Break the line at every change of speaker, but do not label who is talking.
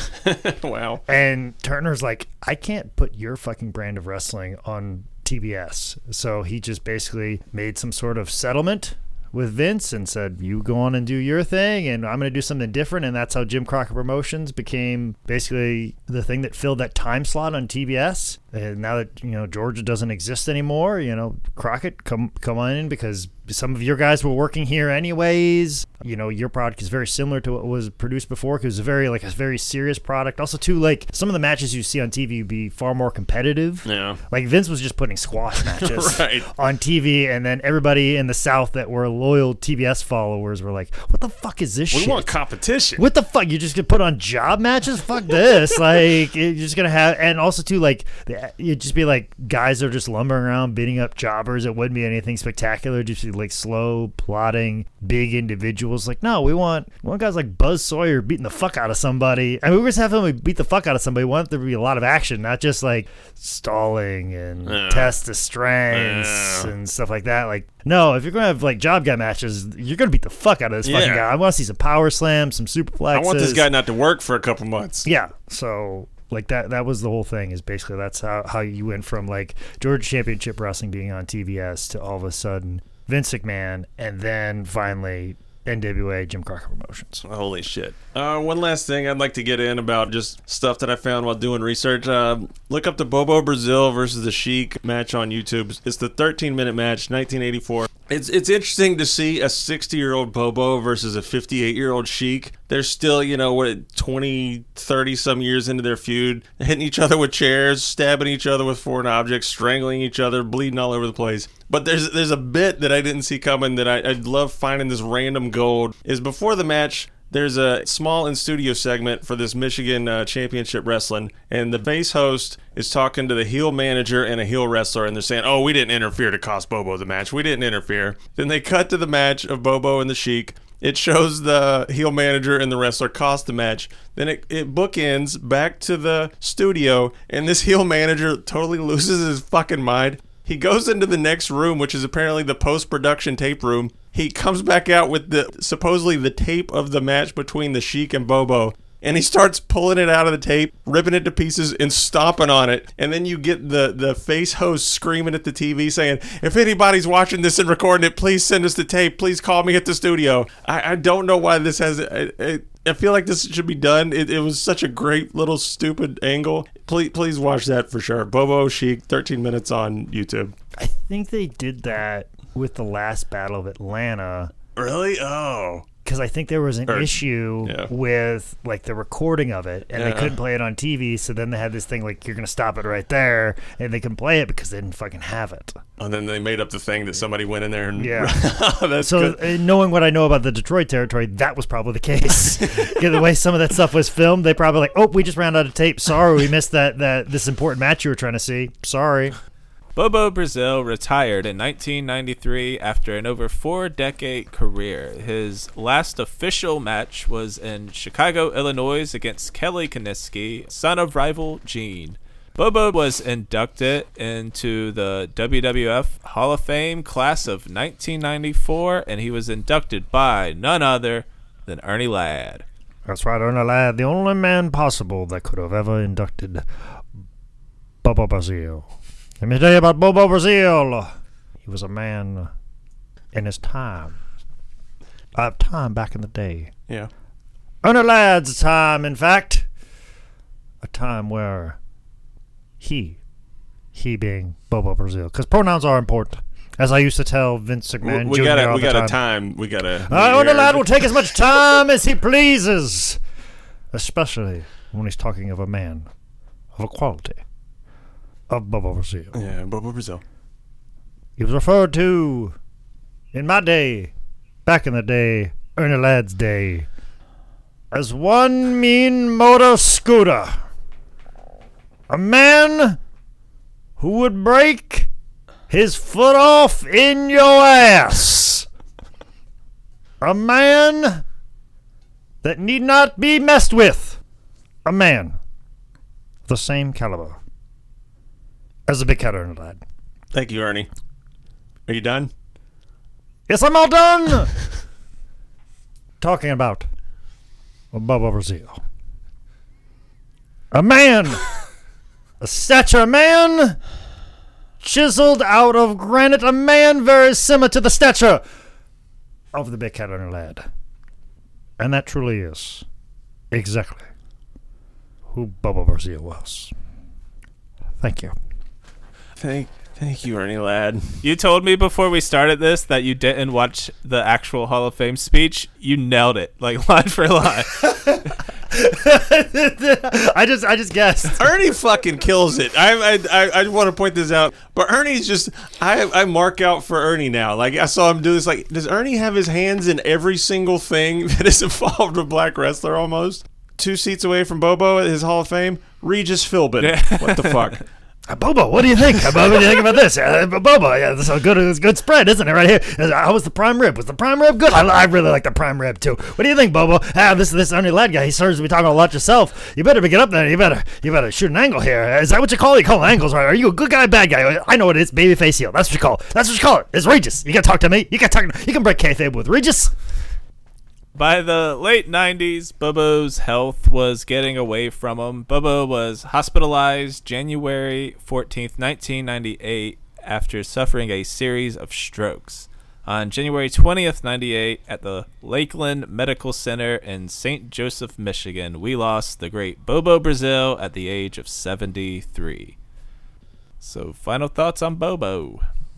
wow.
And Turner's like, I can't put your fucking brand of wrestling on TBS. So he just basically made some sort of settlement with Vince and said, You go on and do your thing, and I'm going to do something different. And that's how Jim Crockett Promotions became basically the thing that filled that time slot on TBS. And now that, you know, Georgia doesn't exist anymore, you know, Crockett, come, come on in because some of your guys were working here anyways. You know, your product is very similar to what was produced before because it's a very, like, a very serious product. Also, too, like, some of the matches you see on TV would be far more competitive.
Yeah.
Like Vince was just putting squash matches
Right.
on TV, and then everybody in the South that were loyal TBS followers were like, "What the fuck is this
We
shit?
want competition.
what the fuck? You're just gonna put on job matches? Fuck this! like you're just gonna have, and also too, like the- you'd just be like guys are just lumbering around beating up jobbers. It wouldn't be anything spectacular. Just be like slow plotting, big individuals. Like no, we want we want guys like Buzz Sawyer beating the fuck out of somebody. I mean, we're just having them beat the fuck out of somebody. We want there to be a lot of action, not just like stalling and
Yeah.
test of strengths
Yeah.
and stuff like that. Like no, if you're gonna have like job guy matches, you're gonna beat the fuck out of this fucking guy. I want to see some power slams, some superplexes.
I want this guy not to work for a couple months.
Yeah. So like that that was the whole thing is basically that's how, how you went from like Georgia Championship Wrestling being on TBS to all of a sudden Vince McMahon and then finally NWA Jim Crockett Promotions.
Holy shit. Uh, one last thing I'd like to get in about just stuff that I found while doing research. Uh, look up the Bobo Brazil versus the Sheik match on YouTube. It's the 13 minute match, 1984. It's it's interesting to see a 60 year old Bobo versus a 58 year old Sheik. They're still, you know, what 20, 30 some years into their feud, hitting each other with chairs, stabbing each other with foreign objects, strangling each other, bleeding all over the place. But there's there's a bit that I didn't see coming that I, I'd love finding this random gold. Is before the match, there's a small in studio segment for this Michigan uh, Championship Wrestling, and the base host is talking to the heel manager and a heel wrestler, and they're saying, "Oh, we didn't interfere to cost Bobo the match. We didn't interfere." Then they cut to the match of Bobo and the Sheik. It shows the heel manager and the wrestler cost match. Then it, it bookends back to the studio, and this heel manager totally loses his fucking mind. He goes into the next room, which is apparently the post production tape room. He comes back out with the supposedly the tape of the match between the Sheik and Bobo. And he starts pulling it out of the tape, ripping it to pieces, and stomping on it. And then you get the, the face host screaming at the TV saying, If anybody's watching this and recording it, please send us the tape. Please call me at the studio. I, I don't know why this has. I, I, I feel like this should be done. It, it was such a great little stupid angle. Please, please watch that for sure. Bobo Sheik, 13 minutes on YouTube.
I think they did that with the last battle of Atlanta
Really? Oh.
Because I think there was an
Or-
issue
yeah.
with like the recording of it, and they couldn't play it on TV. So then they had this thing like you're gonna stop it right there, and they can play it because they didn't fucking have it.
And then they made up the thing that somebody went in there and.
Yeah.
That's
So
good.
uh, knowing what I know about the Detroit territory, that was probably the case. yeah, the way some of that stuff was filmed, they probably like, oh, we just ran out of tape. Sorry, we missed that that this important match you were trying to see. Sorry.
Bobo Brazil retired in 1993 after an over four decade career. His last official match was in Chicago, Illinois against Kelly Kiniski, son of rival Gene. Bobo was inducted into the WWF Hall of Fame class of 1994, and he was inducted by none other than Ernie Ladd.
That's right, Ernie Ladd, the only man possible that could have ever inducted Bobo Brazil. Let me tell you about Bobo Brazil. He was a man in his time. Uh, time back in the day.
Yeah.
Ernie Ladd's time, in fact. A time where he, he being Bobo Brazil, because pronouns are important. As I used to tell Vince
We,
McMahon
we
Jr.
got a
all
we got
time.
a time. We got a.
Uh, Ernie Ladd will take as much time as he pleases, especially when he's talking of a man of a quality of Bobo Brazil.
Yeah, Bobo Brazil.
He was referred to in my day, back in the day, Ernie Ladd's day, as one mean motor scooter. A man who would break his foot off in your ass. A man that need not be messed with. A man of the same caliber as the big cat Ernie Ladd.
Thank you, Ernie. Are you done?
Yes, I'm all done. Talking about Bubba Brazil. A man, a stature man, chiseled out of granite, a man very similar to the stature of the big cat on lad. And that truly is exactly who Bubba Brazil was. Thank you.
Thank, thank you, Ernie Ladd.
You told me before we started this that you didn't watch the actual Hall of Fame speech. You nailed it, like line for line.
I just I just guessed.
Ernie fucking kills it. I I, I, I want to point this out, but Ernie's just I I mark out for Ernie now. Like I saw him do this. Like, does Ernie have his hands in every single thing that is involved with black wrestler? Almost two seats away from Bobo at his Hall of Fame, Regis Philbin. What the fuck?
Uh, Bobo, what do you think? Uh, Bobo, what do you think about this? Uh, Bobo, yeah, this is a good, good spread, isn't it? Right here. Uh, How was the prime rib? Was the prime rib good? I, I really like the prime rib too. What do you think, Bobo? Ah, this this Ernie Ladd guy, he starts to be talking a lot yourself. You better get up there. You better you better shoot an angle here. Is that what you call it? You call angles, right? Are you a good guy, bad guy? I know what it is. Babyface heel. That's what you call it. That's what you call it. It's Regis. You can talk to me. You can talk. You can break kayfabe with Regis.
By the late 90s, Bobo's health was getting away from him. Bobo was hospitalized January 14th, 1998, after suffering a series of strokes. On January 20th, 98, at the Lakeland Medical Center in St. Joseph, Michigan, we lost the great Bobo Brazil at the age of 73. So, final thoughts on Bobo.